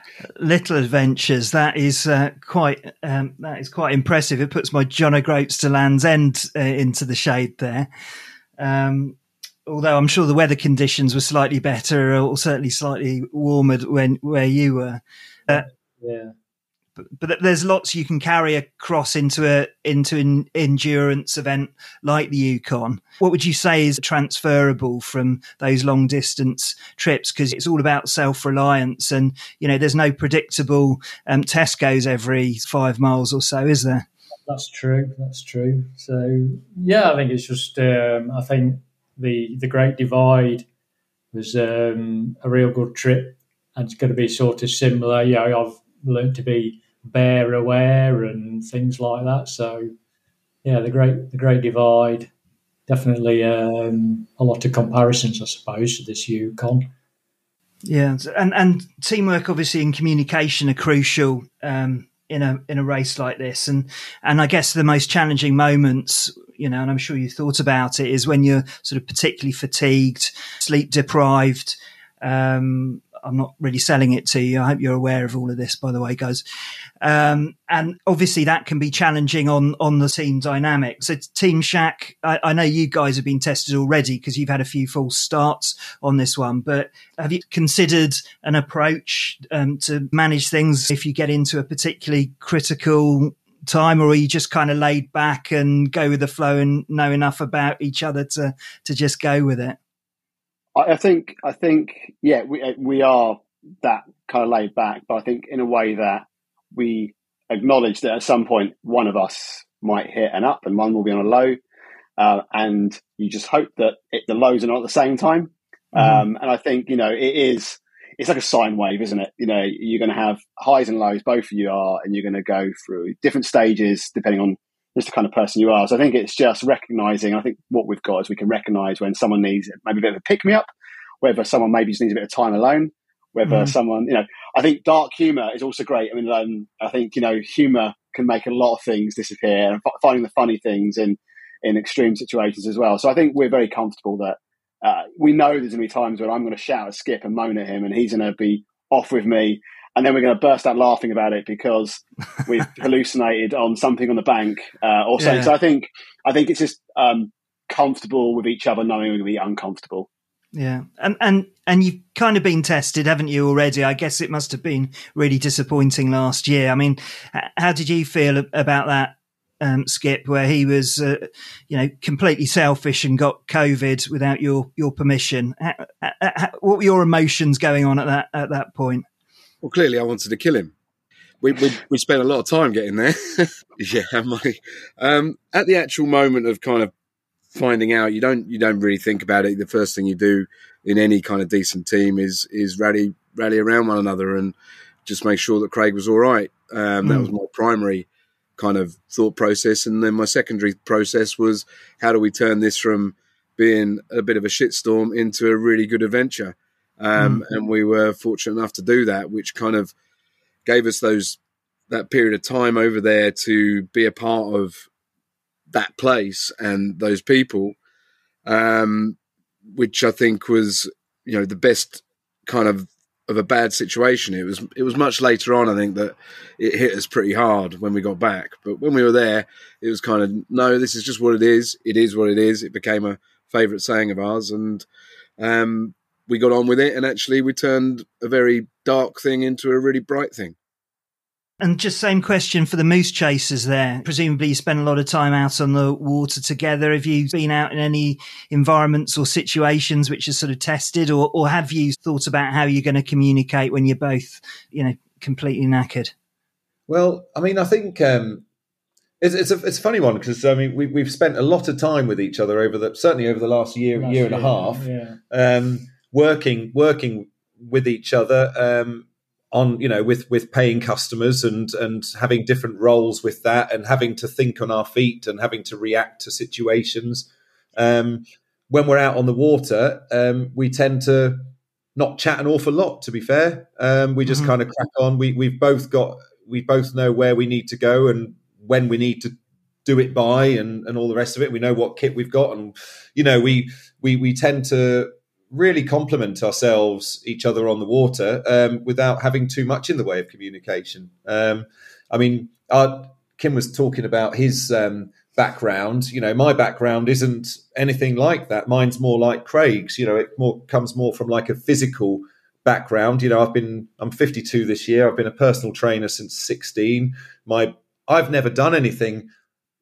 little adventures. That is uh, quite um, that is quite impressive. It puts my John O'Groats to Land's End uh, into the shade there. Um, although I'm sure the weather conditions were slightly better, or certainly slightly warmer when where you were. Uh, yeah but, there's lots you can carry across into a into an endurance event like the Yukon. What would you say is transferable from those long distance trips? Because it's all about self reliance, and you know there's no predictable um, Tesco's every five miles or so, is there? That's true. That's true. So yeah, I think it's just um, I think the the Great Divide was um, a real good trip, and it's going to be sort of similar. Yeah, I've learned to be bear aware and things like that. So yeah, the great the Great Divide definitely um, a lot of comparisons, I suppose, to this Yukon. Yeah, and and teamwork obviously and communication are crucial um, in a in a race like this, and and I guess the most challenging moments, you know, and I'm sure you thought about it, is when you're sort of particularly fatigued, sleep deprived. Um, I'm not really selling it to you. I hope you're aware of all of this, by the way, guys. Um, and obviously that can be challenging on, on the team dynamic. So Team Shac, I, I know you guys have been tested already because you've had a few false starts on this one, but have you considered an approach um, to manage things if you get into a particularly critical time, or are you just kind of laid back and go with the flow and know enough about each other to to just go with it? I think I think yeah, we uh, we are that kind of laid back, but I think in a way that we acknowledge that at some point one of us might hit an up and one will be on a low, uh, and you just hope that it, the lows are not at the same time. Mm-hmm. Um, and I think you know it is it's like a sine wave, isn't it? You know, you're going to have highs and lows, both of you are, and you're going to go through different stages depending on just the kind of person you are. So I think it's just recognizing. I think what we've got is we can recognize when someone needs maybe a bit of a pick me up, whether someone maybe just needs a bit of time alone, whether mm. someone, you know, I think dark humor is also great. I mean, um, I think, you know, humor can make a lot of things disappear and finding the funny things in, in extreme situations as well. So I think we're very comfortable that uh, we know there's going to be times when I'm going to shout at Skip and moan at him, and he's going to be off with me, and then we're going to burst out laughing about it because we've hallucinated on something on the bank uh, or something. Yeah. So I think I think it's just um, comfortable with each other, knowing we're going to be uncomfortable. Yeah, and and and you've kind of been tested, haven't you already? I guess it must have been really disappointing last year. I mean, how did you feel about that um, Skip, where he was, uh, you know, completely selfish and got COVID without your your permission. How, how, what were your emotions going on at that at that point? Well, clearly, I wanted to kill him. We we, we spent a lot of time getting there. yeah, my, um, at the actual moment of kind of finding out, you don't you don't really think about it. The first thing you do in any kind of decent team is is rally rally around one another and just make sure that Craig was all right. Um, mm. That hmm. was my primary kind of thought process. And then my secondary process was how do we turn this from being a bit of a shitstorm into a really good adventure? Um, mm. And we were fortunate enough to do that, which kind of gave us those that period of time over there to be a part of that place and those people, um, which I think was you know the best kind of of a bad situation. It was it was much later on, I think, that it hit us pretty hard when we got back. But when we were there, it was kind of no, this is just what it is. It is what it is. It became a favourite saying of ours, and um, we got on with it. And actually, we turned a very dark thing into a really bright thing. And just same question for the moose chasers there. Presumably you spend a lot of time out on the water together. Have you been out in any environments or situations which are sort of tested or, or have you thought about how you're going to communicate when you're both, you know, completely knackered? Well, I mean, I think, um, it's, it's, a it's a funny one because I mean we we've spent a lot of time with each other over the certainly over the last year last year and a half yeah. um, working working with each other um, on you know with with paying customers and and having different roles with that and having to think on our feet and having to react to situations. Um, when we're out on the water um, we tend to not chat an awful lot to be fair. Um, we just mm-hmm. kind of crack on. We we've both got we both know where we need to go and when we need to do it by and and all the rest of it. We know what kit we've got and you know we we we tend to really complement ourselves each other on the water um, without having too much in the way of communication. Um, I mean, our, Kim was talking about his um, background. You know, my background isn't anything like that. Mine's more like Craig's. You know, it more comes more from like a physical background. You know, I've been I'm 52 this year. I've been a personal trainer since 16. My I've never done anything